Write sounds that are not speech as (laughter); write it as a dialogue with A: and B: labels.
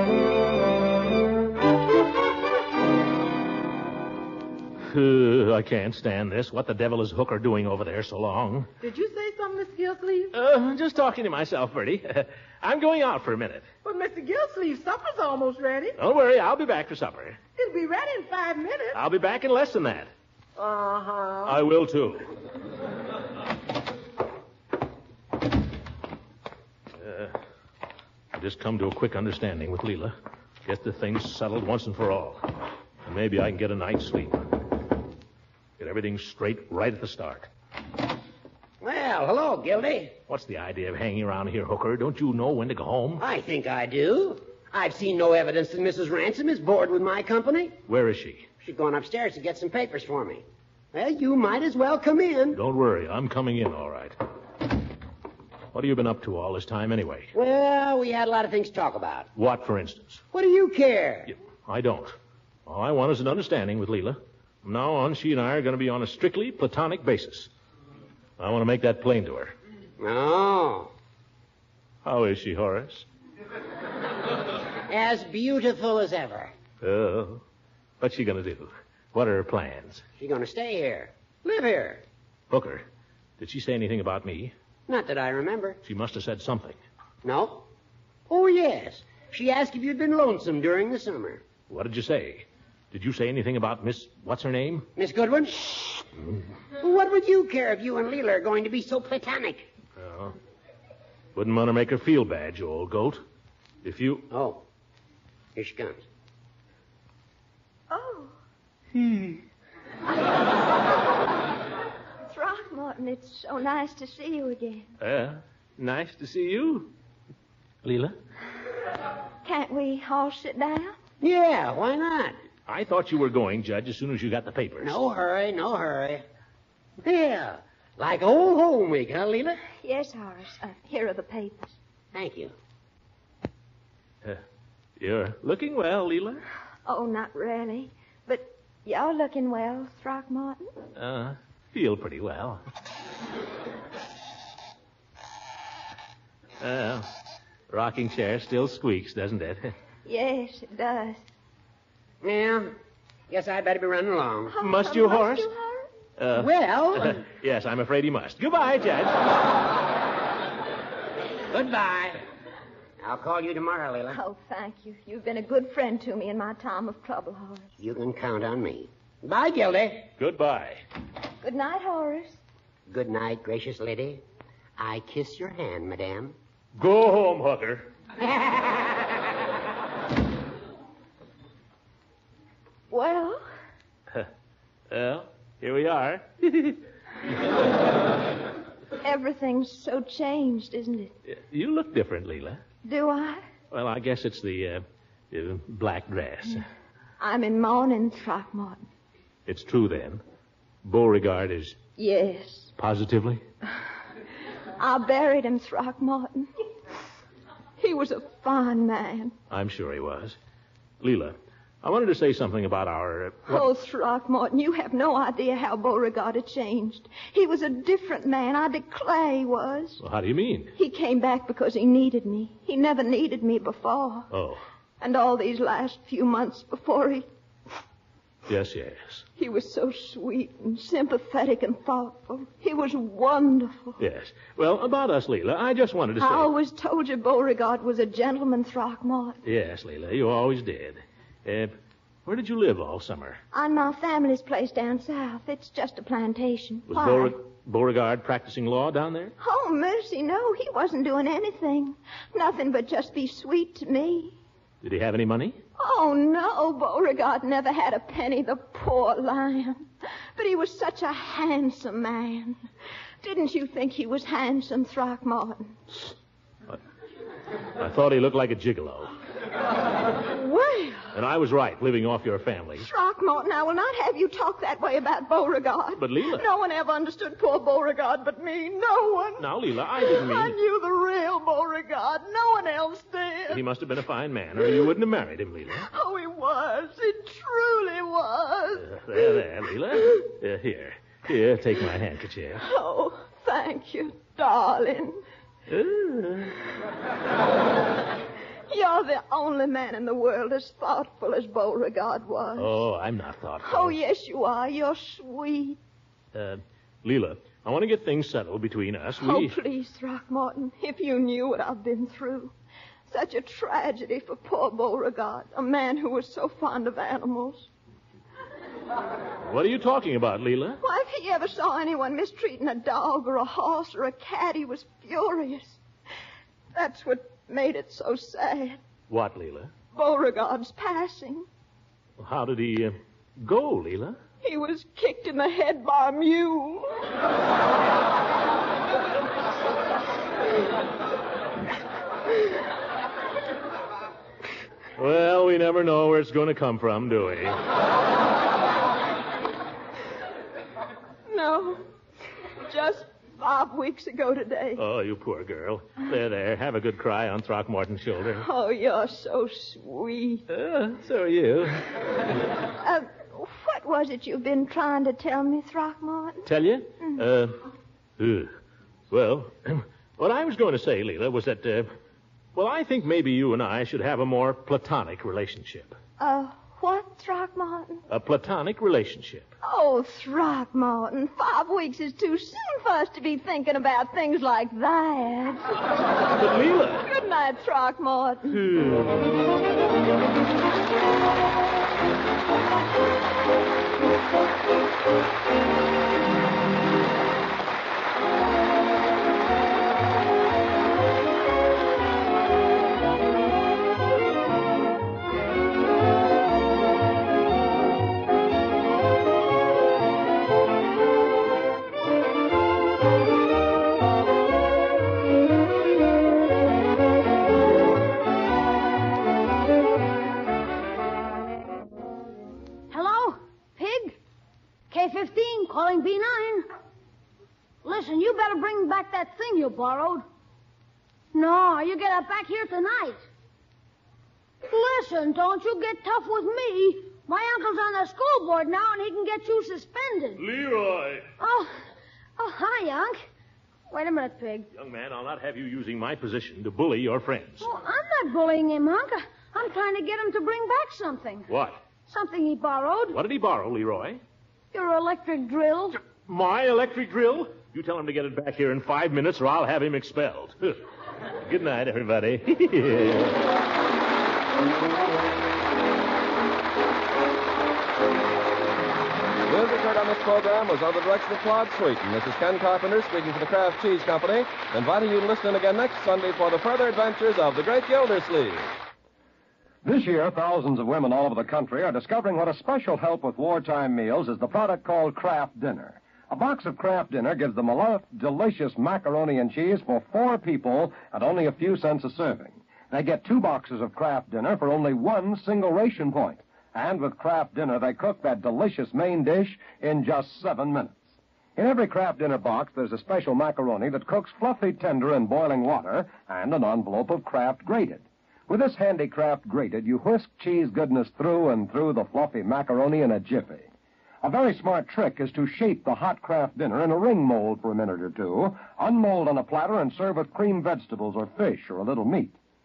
A: Uh, I can't stand this. What the devil is Hooker doing over there so long?
B: Did you say something, Mr. Gillsleeve?
A: Uh, just talking to myself, Bertie. (laughs) I'm going out for a minute.
B: But Mr. Gillsleeve, supper's almost ready.
A: Don't worry, I'll be back for supper.
B: It'll be ready in five minutes.
A: I'll be back in less than that.
B: Uh huh.
A: I will too. Uh, I just come to a quick understanding with Leela. Get the thing settled once and for all. And maybe I can get a night's sleep. Get everything straight right at the start.
C: Well, hello, Gildy.
A: What's the idea of hanging around here, Hooker? Don't you know when to go home?
C: I think I do. I've seen no evidence that Mrs. Ransom is bored with my company.
A: Where is she?
C: She's gone upstairs to get some papers for me. Well, you might as well come in.
A: Don't worry, I'm coming in all right. What have you been up to all this time anyway?
C: Well, we had a lot of things to talk about.
A: What, for instance?
C: What do you care?
A: I don't. All I want is an understanding with Leela. From now on, she and I are going to be on a strictly platonic basis. I want to make that plain to her.
C: Oh.
A: How is she, Horace?
C: As beautiful as ever.
A: Oh. What's she going to do? What are her plans?
C: She's going to stay here. Live here.
A: Hooker, did she say anything about me?
C: Not that I remember.
A: She must have said something.
C: No? Oh, yes. She asked if you'd been lonesome during the summer.
A: What did you say? Did you say anything about Miss. What's her name?
C: Miss Goodwin? What would you care if you and Leela are going to be so platonic?
A: Oh. Wouldn't want to make her feel bad, you old goat. If you.
C: Oh. Here she comes.
D: Oh,
E: Throckmorton, it's so nice to see you again.
A: Uh, nice to see you. Leela?
E: Can't we all sit down?
C: Yeah, why not?
A: I thought you were going, Judge, as soon as you got the papers.
C: No hurry, no hurry. Yeah, like old home week, huh, Leela?
E: Yes, Horace. Uh, here are the papers.
C: Thank you.
A: Uh, You're looking well, Leela.
E: Oh, not really. But you're looking well, Throckmorton.
A: Uh, feel pretty well. Uh, rocking chair still squeaks, doesn't it?
E: Yes, it does.
C: Yeah, guess I'd better be running along.
E: Oh,
A: Must you, Horace?
E: you, Horace?
A: Uh, (laughs)
C: Well, uh,
A: yes, I'm afraid he must. Goodbye, Judge.
C: (laughs) goodbye. I'll call you tomorrow, Leela.
E: Oh, thank you. You've been a good friend to me in my time of trouble, Horace.
C: You can count on me. Bye, Gildy.
A: Goodbye.
E: Good night, Horace.
C: Good night, gracious lady. I kiss your hand, madame.
A: Go home, Hooker.
C: (laughs)
E: Well,
A: Uh, Well, here we are.
E: (laughs) everything's so changed, isn't it?
A: You look different, Leela.
E: Do I?
A: Well, I guess it's the uh, uh, black dress.
E: I'm in mourning, Throckmorton.
A: It's true, then. Beauregard is
E: Yes.
A: positively.
E: I buried him, Throckmorton. (laughs) He was a fine man.
A: I'm sure he was. Leela, I wanted to say something about our. Uh, what-
E: Oh, Throckmorton, you have no idea how Beauregard had changed. He was a different man. I declare he was.
A: Well, how do you mean?
E: He came back because he needed me. He never needed me before.
A: Oh,
E: And all these last few months before he.
A: Yes, yes.
E: He was so sweet and sympathetic and thoughtful. He was wonderful.
A: Yes. Well, about us, Leela, I just wanted to say.
E: I always told you Beauregard was a gentleman, Throckmorton.
A: Yes, Leela, you always did. Uh, where did you live all summer?
E: On my family's place down south. It's just a plantation.
A: Was
E: Why?
A: Beaure- Beauregard practicing law down there?
E: Oh, mercy, no. He wasn't doing anything. Nothing but just be sweet to me.
A: Did he have any money?
E: Oh, no. Beauregard never had a penny, the poor lion. But he was such a handsome man. Didn't you think he was handsome, Throckmorton?
A: I thought he looked like a gigolo.
E: Well,
A: And I was right, living off your family.
E: Throckmorton, I will not have you talk that way about Beauregard.
A: But, Leela-
E: No one ever understood poor Beauregard but me. No one.
A: Now, Leela, I didn't
E: (laughs) I
A: mean.
E: knew the real Beauregard. No one else did.
A: He must have been a fine man, or you wouldn't have married him, Leela.
E: (laughs) Oh, he was. He truly was.
A: There, there, Leela. Uh, here. Here, take my handkerchief.
E: Oh, thank you, darling.
A: Uh,
E: You're the only man in the world as thoughtful as Beauregard was.
A: oh, I'm not thoughtful.
E: Oh, yes, you are. You're sweet.
A: Uh, Leela, I want to get things settled between us. We...
E: Oh, please, Throckmorton, if you knew what I've been through. Such a tragedy for poor Beauregard, a man who was so fond of animals.
A: What are you talking about, Leela?
E: Why, if he ever saw anyone mistreating a dog or a horse or a cat, he was furious. That's what made it so sad.
A: What, Leela?
E: Beauregard's passing.
A: How did he uh, go, Leela?
E: He was kicked in the head by a mule.
A: Well, we never know where it's going to come from, do we?
E: No. Just five weeks ago today.
A: Oh, you poor girl. There, there. Have a good cry on Throckmorton's shoulder.
E: Oh, you're so sweet.
A: Uh, so are you.
E: Uh, what was it you've been trying to tell me, Throckmorton?
A: Tell you? Uh, ugh. well, (clears throat) what I was going to say, Leela, was that, uh, well, I think maybe you and I should have a more platonic relationship.
E: Uh, what, Throckmorton?
A: A platonic relationship.
E: Oh, Throckmorton, five weeks is too soon for us to be thinking about things like that.
A: But, Leela.
E: (laughs) Good night, Throckmorton.
F: Hello? Pig? K15 calling B9. Listen, you better bring back that thing you borrowed. No, you get it back here tonight. Listen, don't you get tough with me. My uncle's on the school board now and he can get you suspended.
A: Leroy!
F: Oh, oh, hi, Unc. Wait a minute, Pig.
A: Young man, I'll not have you using my position to bully your friends.
F: Oh, I'm not bullying him, Unc. I'm trying to get him to bring back something.
A: What?
F: Something he borrowed.
A: What did he borrow, Leroy?
F: Your electric drill.
A: My electric drill? You tell him to get it back here in five minutes, or I'll have him expelled. (laughs) Good night, everybody. (laughs)
G: Music heard on this program was under the direction of Claude Sweeten. This is Ken Carpenter speaking for the Kraft Cheese Company, inviting you to listen in again next Sunday for the further adventures of the Great Gildersleeve.
H: This year, thousands of women all over the country are discovering what a special help with wartime meals is the product called Kraft Dinner. A box of Kraft Dinner gives them a lot of delicious macaroni and cheese for four people at only a few cents a serving. They get two boxes of Kraft Dinner for only one single ration point. And with Kraft Dinner, they cook that delicious main dish in just seven minutes. In every Kraft Dinner box, there's a special macaroni that cooks fluffy tender in boiling water and an envelope of Kraft grated. With this handicraft grated, you whisk cheese goodness through and through the fluffy macaroni in a jiffy. A very smart trick is to shape the hot craft dinner in a ring mold for a minute or two, unmold on a platter, and serve with creamed vegetables or fish or a little meat.